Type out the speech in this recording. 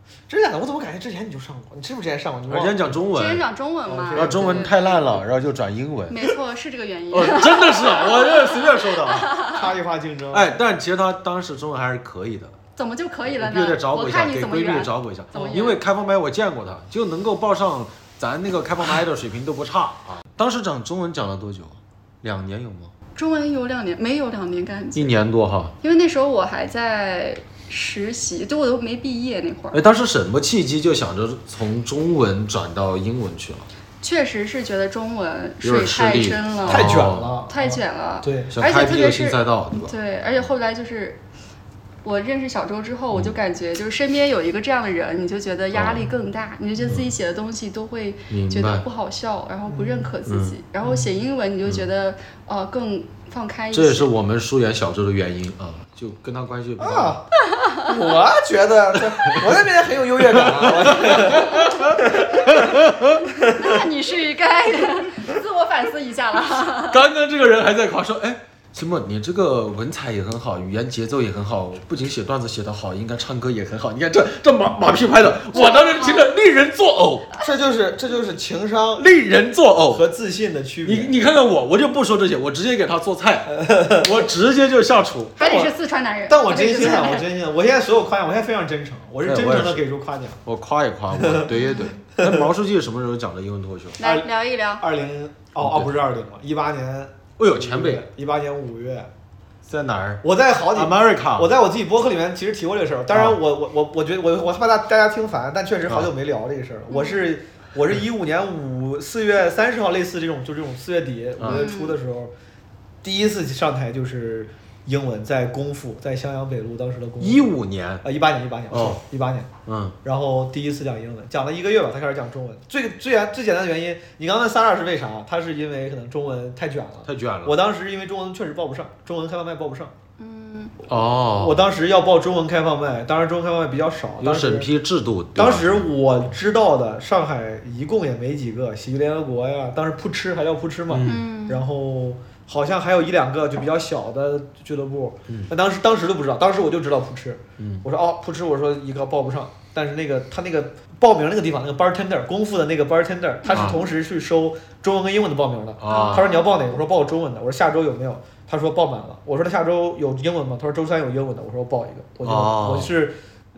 真的假的？我怎么感觉之前你就上过？你是不是之前上过？你而忘且了？讲中之前文，讲中文嘛，然后啊中文太烂了，然后就转英文 对，。没错，是这个原因。哦，真的是，我这随便说的。差异化竞争。，哎，但其实他当时中文还是可以的，怎么就可以了规呢律地？找补我一下，看你给怎么规律地圆。找补一下怎么，圆因为开放麦我见过他，就能够报上咱那个开放麦的水平都不差啊。当时讲中文讲了多久？啊两年有吗？中文有两年，没有两年感觉，一年多哈。因为那时候我还在实习，就我都没毕业那会儿，哎，当时什么契机就想着从中文转到英文去了？确实是觉得中文有点水太吃力深了，太卷哦了，太。卷了。对，想而且开特辟一别个是嗯新赛道，对吧？对，而且后来就是我认识小周之后，我就感觉就是身边有一个这样的人，你就觉得压力更大，你就觉得自己写的东西都会嗯明觉得白嗯不。好笑，然后不认可自己，然后写英文你就觉得呃更放开一些。这也是我们疏远小周的原因啊，就跟他关系不大。哦啊，我觉得这我在那边很有优越感啊。我 那你是该自我反思一下了。 刚刚这个人还在夸说，哎，秦墨，你这个文采也很好，语言节奏也很好，不仅写段子写得好，应该唱歌也很好。你看这这马马屁拍的，我当时听着令人作这就是这就是情商呕， 令人作呕。和自信的区你别。你看看我，我就不说这些，我直接给他做 菜，我直接就下厨。还得是四川男人。但我还得真是四心川啊，男我人真心啊，我现在所有夸奖，我现在非常真诚，我是真诚的给出夸奖。我夸一夸，我怼一怼。 那毛书记什么时候讲的英文脱口秀？ 来聊一聊。二零哦哦不是二零了，一八年，哎呦，前辈啊一八年五月，在哪儿我在嗯好几？America。我在我自己播客里面其实提过这个事儿，当啊然我我我我觉得我我怕大大家听烦，但确实好久没聊这个事儿了。我是我是一五年五四月三十号，类似这种就这种四月底嗯五月初的时候，第一次上台就是英文，在功夫，在襄阳北路当时的功夫。一五年，啊一八年一八年哦一八年，嗯，然后第一次讲英文，讲了一个月吧，才开始讲中文。最最原最简单的原因，你刚才 Sara 是为啥？他是因为可能中文太卷了。太卷了。我当时因为中文确实报不上，中文开放麦报不上。嗯，哦，我当时要报中文开放麦，当时中文开放麦比较少，有当时审。批制度。对吧当时我知道的上海一共也没几个，喜剧联合国呀，当时扑哧还叫扑哧嘛，嗯然后好像还有一两个就比较小的俱乐部，那、当时当时都不知道，当时我就知道扑哧，嗯我说哦扑哧，我说一个报不上，但是那个他那个报名那个地方那个 bartender 功夫的那个 bartender，他是啊同时去收中文跟英文的报名的，啊他说你要报哪个？我说报中文的。我说下周有没有？他说报满了。我说他下周有英文吗？他说周三有英文的。我说我报一个。我就、哦我是